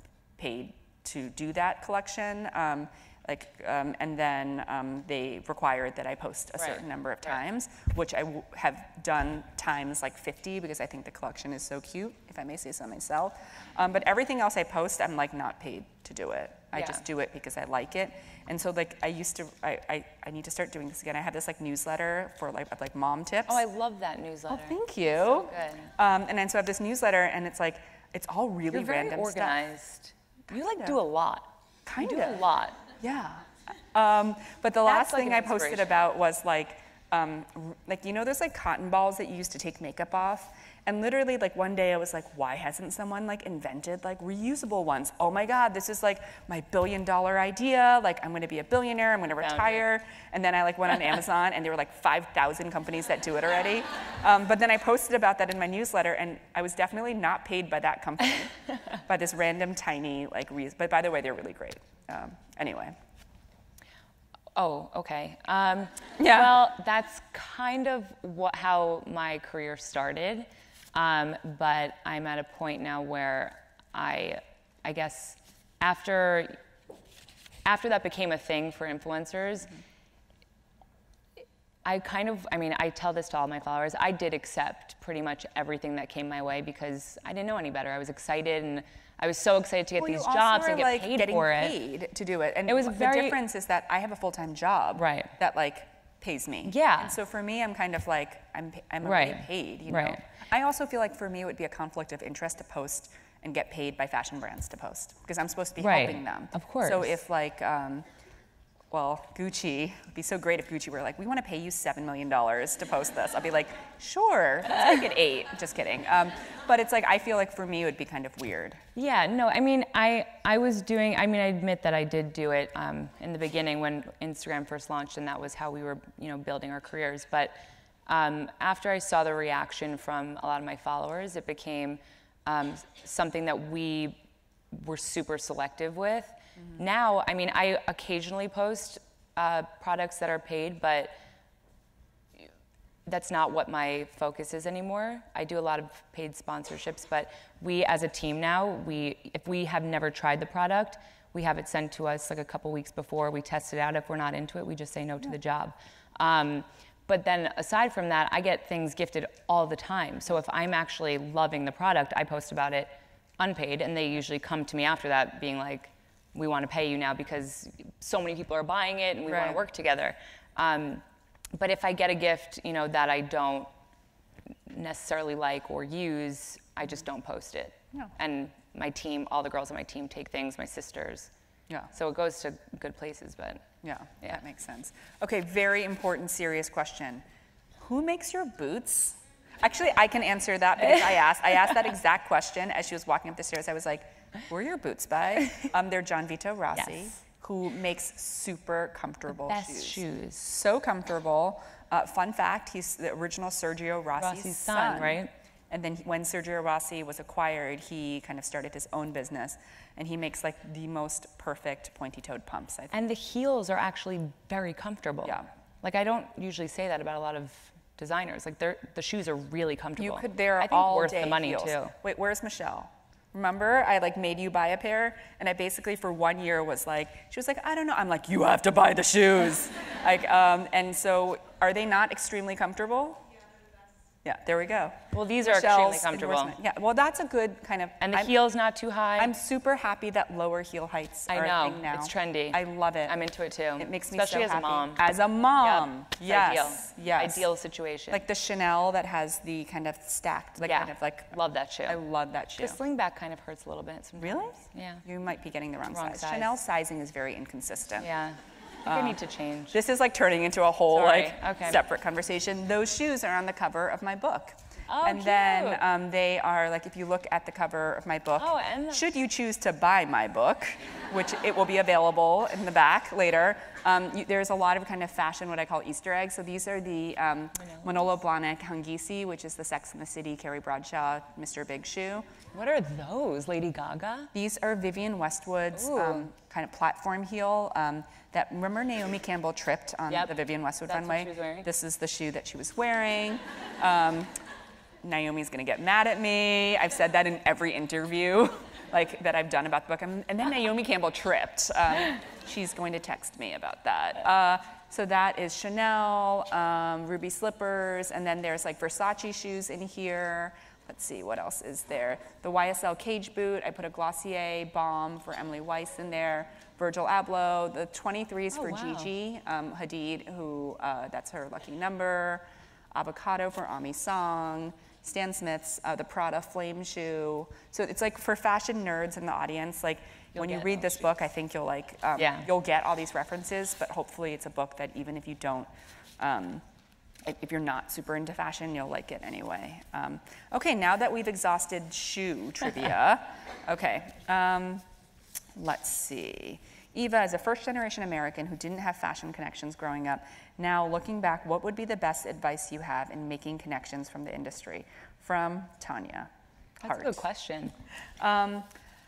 paid to do that collection. Um, like, um, and then um, they required that I post a Right, certain number of right. times, which I w- have done times like 50 because I think the collection is so cute, if I may say so myself. Um, but everything else I post, I'm like not paid to do it. I Yeah. just do it because I like it. And so like I used to, I, I, I need to start doing this again. I have this like newsletter for like, like mom tips. Oh, I love that newsletter. Oh, thank you. good. Um, and then so I have this newsletter, and it's like it's all really You're very random stuff. organized. You like do a lot. You do a lot. Yeah. Um, but the last like thing I posted about was like, um, like you know those like cotton balls that you used to take makeup off, and literally like one day I was like, why hasn't someone like invented like reusable ones? Oh my God, this is like my billion dollar idea. Like I'm going to be a billionaire. I'm going to retire. And then I like went on Amazon, and there were like 5,000 companies that do it already. Um, but then I posted about that in my newsletter, and I was definitely not paid by that company, by this random tiny like. Re- but by the way, they're really great. Um, anyway. Oh, okay. Um, Yeah. Well, that's kind of what, how my career started, um, but I'm at a point now where I, I guess, after after that became a thing for influencers. I kind of, I mean, I tell this to all my followers. I did accept pretty much everything that came my way because I didn't know any better. I was excited and I was so excited to get Well, these jobs and get like, paid getting for it. paid to do it. And It was the very- difference is that I have a full-time job Right. that like pays me. Yeah. And so for me, I'm kind of like I'm I'm Right. already paid. You know. Right. I also feel like for me, it would be a conflict of interest to post and get paid by fashion brands to post because I'm supposed to be Right. helping them. Of course. So if like. Um, well, Gucci, it'd be so great if Gucci were like, we want to pay you $7 million to post this. I'll be like, sure, let's make it eight. Just kidding. Um, but it's like, I feel like for me, it would be kind of weird. Yeah, no, I mean, I, I was doing, I mean, I admit that I did do it um, in the beginning when Instagram first launched, and that was how we were, you know, building our careers. But um, after I saw the reaction from a lot of my followers, it became um, something that we were super selective with. Now, I mean, I occasionally post uh, products that are paid, but that's not what my focus is anymore. I do a lot of paid sponsorships, but we as a team now, we if we have never tried the product, we have it sent to us like a couple weeks before. We test it out. If we're not into it, we just say no to the job. Um, but then aside from that, I get things gifted all the time. So if I'm actually loving the product, I post about it unpaid, and they usually come to me after that, being like, "We want to pay you now because so many people are buying it, and we want to work together." Um, but if I get a gift, you know, that I don't necessarily like or use, I just don't post it. No. And my team, all the girls on my team take things, my sisters. Yeah. So it goes to good places, but Yeah, Yeah. that makes sense. Okay, very important, serious question. Who makes your boots? Actually, I can answer that because I asked. I asked that exact question as she was walking up the stairs. I was like, "Who are your boots by?" Um, they're Gianvito Rossi, Yes. who makes super comfortable best shoes. shoes. So comfortable. Uh, fun fact: he's the original Sergio Rossi's, Rossi's son, right? And then when Sergio Rossi was acquired, he kind of started his own business, and he makes like the most perfect pointy-toed pumps. I think. and the heels are actually very comfortable. Yeah. Like I don't usually say that about a lot of designers. Like they're, the shoes are really comfortable. You could they're I think all worth the money heels. too. Wait, where's Michelle? Remember, I like made you buy a pair, and I basically for one year was like, she was like, I don't know. I'm like, you have to buy the shoes, like, um, and so are they not extremely comfortable? Yeah, there we go. Well, these are extremely comfortable. Yeah, well, that's a good kind of. And the I'm, heel's not too high. I'm super happy that lower heel heights I are know. a thing now. It's trendy. I love it. I'm into it too. It makes me Especially so as a mom. As a mom, yes, ideal. yes. Ideal situation. Like the Chanel that has the kind of stacked, like yeah. kind of like. love that shoe. I love that shoe. The slingback kind of hurts a little bit sometimes. Really? Yeah. You might be getting the wrong, Wrong size. size. Chanel sizing is very inconsistent. Yeah. Ah. I think need to change. This is like turning into a whole Sorry. like Okay. separate conversation. Those shoes are on the cover of my book. Oh, and then um, they are like if you look at the cover of my book, Oh, and should you choose to buy my book, which it will be available in the back later. Um, you, there's a lot of kind of fashion, what I call Easter eggs. So these are the um, Manolo Blahnik Hangisi, which is the Sex and the City, Carrie Bradshaw, Mr. Big Shoe. What are those, Lady Gaga? These are Vivienne Westwood's um, kind of platform heel. Um, that remember Naomi Campbell tripped on Yep. the Vivian Westwood That's runway. she was wearing. This is the shoe that she was wearing. Naomi's gonna get mad at me. I've said that in every interview, like that I've done about the book. And and then Naomi Campbell tripped. Um, she's going to text me about that. Uh, so that is Chanel, um, ruby slippers, and then there's like Versace shoes in here. Let's see, what else is there? The YSL cage boot. I put a Glossier balm for Emily Weiss in there. Virgil Abloh. The 23s Oh, for wow. Gigi um, Hadid, who uh, that's her lucky number. Avocado for Aimee Song. Stan Smith's uh, the Prada Flame shoe. So it's like for fashion nerds in the audience. Like You'll when you read this book, I think you'll like um, Yeah. you'll get all these references. But hopefully, it's a book that even if you don't. Um, if if you're not super into fashion, you'll like it anyway. Um, okay, now that we've exhausted shoe trivia, okay, um, let's see. Eva is a first generation American who didn't have fashion connections growing up. Now, looking back, what would be the best advice you have in making connections from the industry? From Tanya. That's a good question. Um,